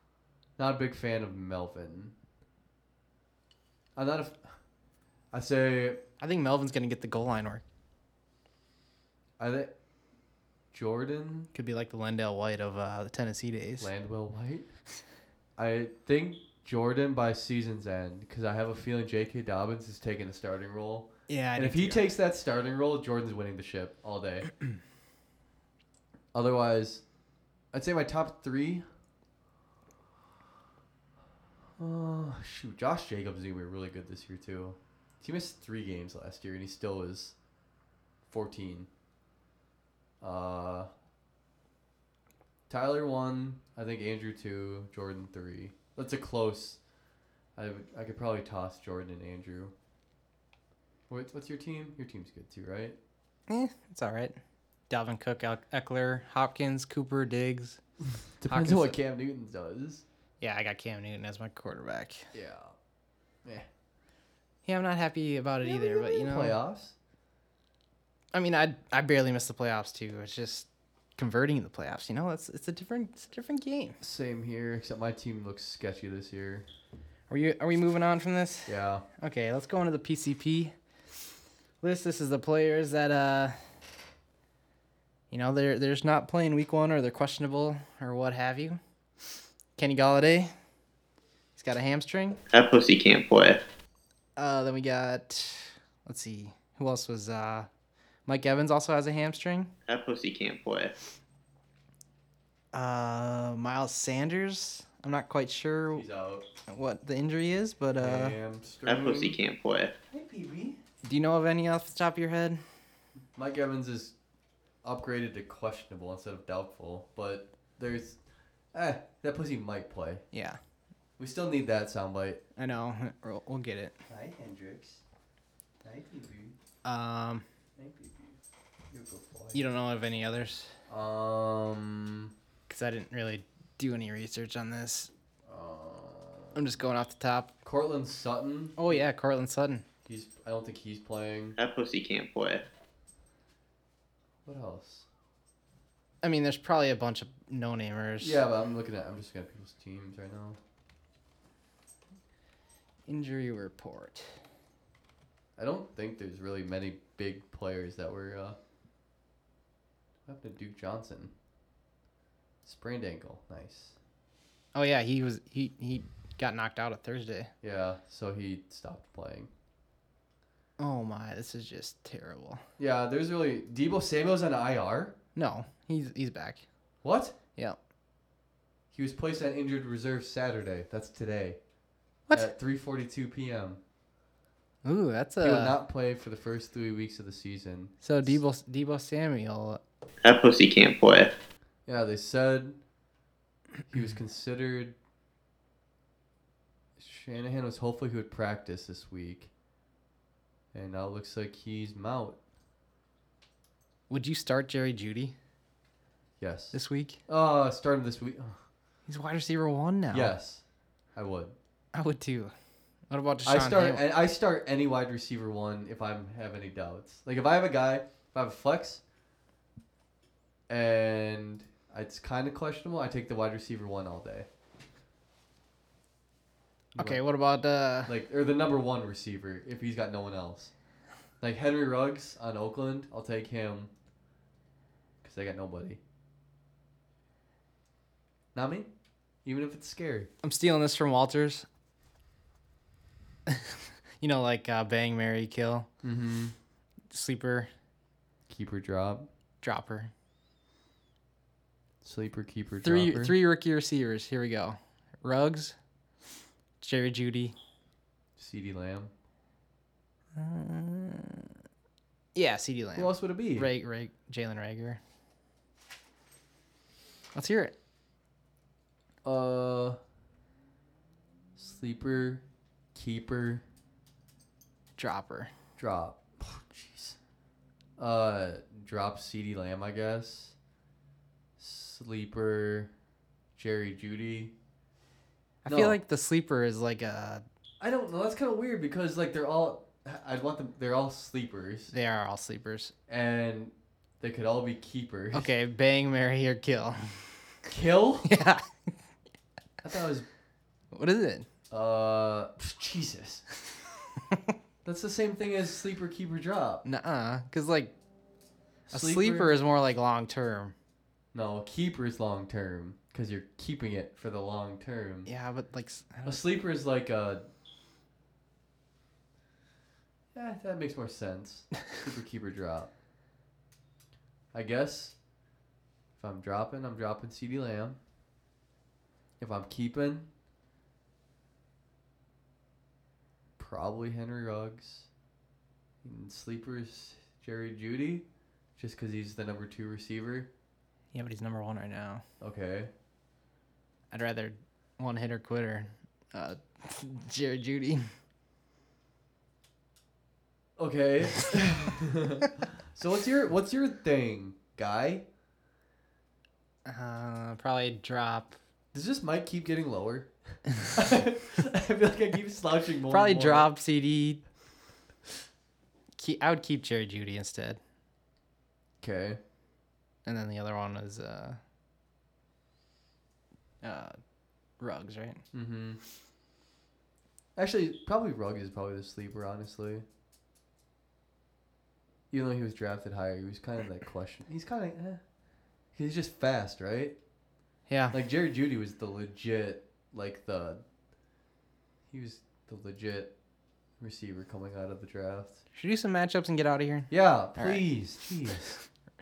Not a big fan of Melvin. I'm not a. f- I say I think Melvin's gonna get the goal line work. I think Jordan Could be like the Lendell White of uh, the Tennessee days. Landwell White. I think Jordan by season's end because I have a feeling J.K. Dobbins is taking a starting role, Yeah, I and do if he too. takes that starting role, Jordan's winning the ship all day. Otherwise, I'd say my top three. Oh shoot, Josh Jacobs is gonna be really good this year too. He missed three games last year, and he still was fourteen. Uh, Tyler one, I think Andrew two, Jordan three. That's a close. I would, I could probably toss Jordan and Andrew. What, what's your team? Your team's good too, right? eh, it's all right. Dalvin Cook, Al- Eckler, Hopkins, Cooper, Diggs. Depends Hawkinson. on what Cam Newton does. Yeah, I got Cam Newton as my quarterback. Yeah. Yeah. Yeah, I'm not happy about it either, but you know, playoffs. I mean, I I barely missed the playoffs too. It's just converting the playoffs. You know, it's it's a different it's a different game. Same here, except my team looks sketchy this year. Are you are we moving on from this? Yeah. Okay, let's go into the PCP list. This is the players that uh you know they're they're just not playing week one or they're questionable or what have you. Kenny Galladay. He's got a hamstring. That pussy can't play. Uh then we got let's see, who else was uh Mike Evans also has a hamstring. That pussy can't play. Uh Miles Sanders. I'm not quite sure He's out. what the injury is, but uh Mm-hmm. That pussy can't play. do you know of any off the top of your head? Mike Evans is upgraded to questionable instead of doubtful, but there's, eh, that pussy might play. Yeah, We still need that soundbite. I know. We'll, we'll get it. Hi Hendrix. Hi BB. Um, Hi BB. You're a good boy. you don't know of any others? Um, because I didn't really do any research on this. Um, I'm just going off the top. Cortland Sutton. Oh yeah, Cortland Sutton. He's. I don't think he's playing. That pussy can't play. What else? I mean, there's probably a bunch of no namers. Yeah, but I'm looking at. I'm just looking at people's teams right now. Injury report. I don't think there's really many big players that were. Uh, what happened to Duke Johnson? Sprained ankle. Nice. Oh yeah, he was he he got knocked out at Thursday. Yeah, so he stopped playing. Oh my, this is just terrible. Yeah, there's really Debo Samuel's on IR. No, he's he's back. What? Yeah. He was placed on injured reserve Saturday. That's today. What? At 3:42 p.m. Ooh, that's he will a not play for the first three weeks of the season. so Debo Debo Samuel. That pussy can't play. Yeah, they said he was considered. Shanahan was hopeful he would practice this week, and now it looks like he's out. Would you start Jerry Judy Yes. this week? uh, starting this week. Ugh, He's wide receiver one now. Yes, I would. I would too. What about Deshaun? I start. Hamilton? and I start any wide receiver one if I have any doubts. Like if I have a guy, if I have a flex, and it's kind of questionable, I take the wide receiver one all day. okay, what about uh? Like or the number one receiver if he's got no one else. Like Henry Ruggs on Oakland, I'll take him. Cause they got nobody. Not me. Even if it's scary. I'm stealing this from Walters. you know, like uh, Bang Mary Kill, Mm-hmm. sleeper Keeper drop. dropper. Sleeper keeper Three dropper. three rookie receivers. Here we go. Ruggs, Jerry Judy. CD Lamb. Yeah, C.D. Who Lamb. else would it be? Ray, Ray, Jalen Rager. Let's hear it. Uh, sleeper, keeper, Dropper. drop. Oh, Jeez. uh, drop CD Lamb, I guess. Sleeper, Jerry Judy. I No. feel like the sleeper is like a. I don't know. That's kind of weird because like they're all. I'd want them. They're all sleepers, They are all sleepers. and they could all be keepers. Okay, bang, marry, or kill. Kill. yeah. I thought it What is it? was. Uh, Jesus. That's the same thing as sleeper, keeper, drop. Nuh-uh. Because, like, a sleeper is more like long term. No, keeper is long term because you're keeping it for the long term. Yeah, but, like, s- I A don't- sleeper is like a. Yeah, eh, that makes more sense. Sleeper keeper drop. I guess if I'm dropping, I'm dropping CD Lamb. If I'm keeping, probably Henry Ruggs. And sleepers Jerry Judy, just because he's the number two receiver. yeah, but he's number one right now. Okay. I'd rather one hitter quitter. Uh, Jared Judy. Okay. so what's your what's your thing, guy? Uh, probably drop. Does this mic keep getting lower? I feel like I keep slouching more. and Probably more. drop CD. Keep, I would keep Jared Judy instead. Okay. And then the other one is uh, uh, Rugs, right? Mm-hmm. Actually, probably Rugg is probably the sleeper, honestly. Even though he was drafted higher, he was kind of that question. He's kind of, eh. he's just fast, right? Yeah. Like Jerry Judy was the legit, like the. He was the legit receiver coming out of the draft. Should we do some matchups and get out of here. Yeah, right. please, jeez.